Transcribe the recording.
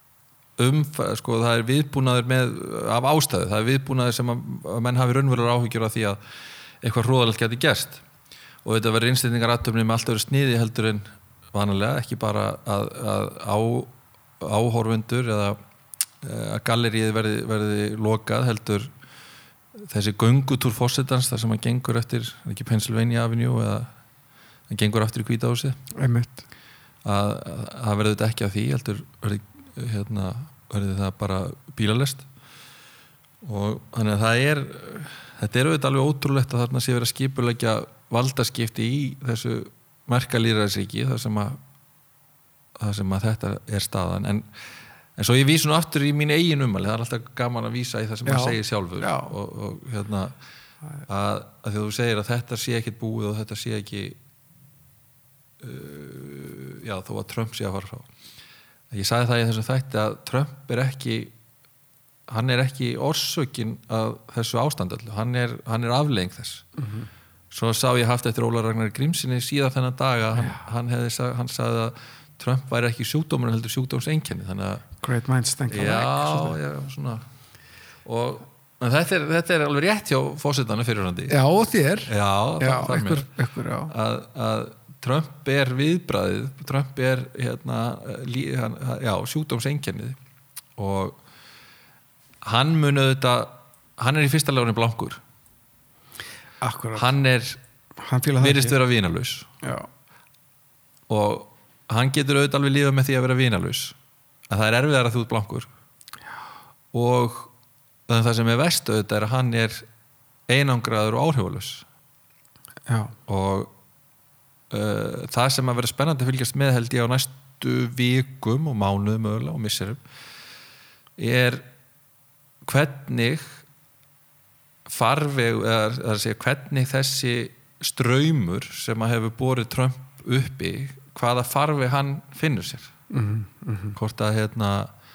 um, sko það er viðbúnaður með, af ástæðu, það er viðbúnaður sem að, að menn hafi raunverulega áhyggjur af því að eitthvað hróðalegt geti gerst. Og þetta verður innstendingar aðtöfni með allt öðru sniði heldur en vanalega, ekki bara að, að á, áhorfundur eða eh, að gallerið verði, verði lokað heldur þessi göngutúr fósettans þar sem að gengur eftir ekki Pennsylvania Avenue eða hann gengur aftur í að að það verður þetta ekki að því heldur verður, hérna, verður það bara bílalest og þannig að það er þetta er auðvitað alveg ótrúlegt að þarna sé verið að skipulegja valdaskipti í þessu merka lýræðsríki þar sem að þar sem að þetta er staðan en, en svo ég vísi nú aftur í mín eigin umæli það er alltaf gaman að vísa í það sem Já. maður segir sjálfur Já. og, og hérna að, að þú segir að þetta sé ekkit búið og þetta sé ekki uh, já þó að Trump sé að fara frá ég sagði það í þessu þætti að Trump er ekki hann er ekki orsökin að þessu ástandallu, hann er, hann er aflegging þess. Svo sá ég haft eftir Óla Ragnar Grímsinni síðan þennan dag að hann, hann, hefði, hann sagði að Trump væri ekki sjúkdómur en heldur að great minds think alike já, já, svona. Og þetta, er, þetta er alveg rétt hjá fósitana fyrirhandi já þér. Já, já, það ykkur, ykkur, já. Að, að Trump er viðbræðið Trump er hérna, lí, hann, já, sjúkdómseinkennið og hann mun auðvitað hann er í fyrsta legunni blankur. Akkurat, hann, er, virðist vera vínalaus. Já, og hann getur auðvitað alveg lífað með því að vera vínalaus. Að það er erfiðar að þú ert blankur. Og þannig það sem er vest auðvitað er að hann er einangraður og áhrifalaus. Já, og uh, það sem að vera spennandi að fylgjast með held ég á næstu vikum og mánuðum mögulega og misserum er hvernig farveg eða það er að segja hvernig þessi ströymur sem að hefur borið Trump uppi hvaða farveg hann finnur sér. Mhm, mhm. Hvort að hérna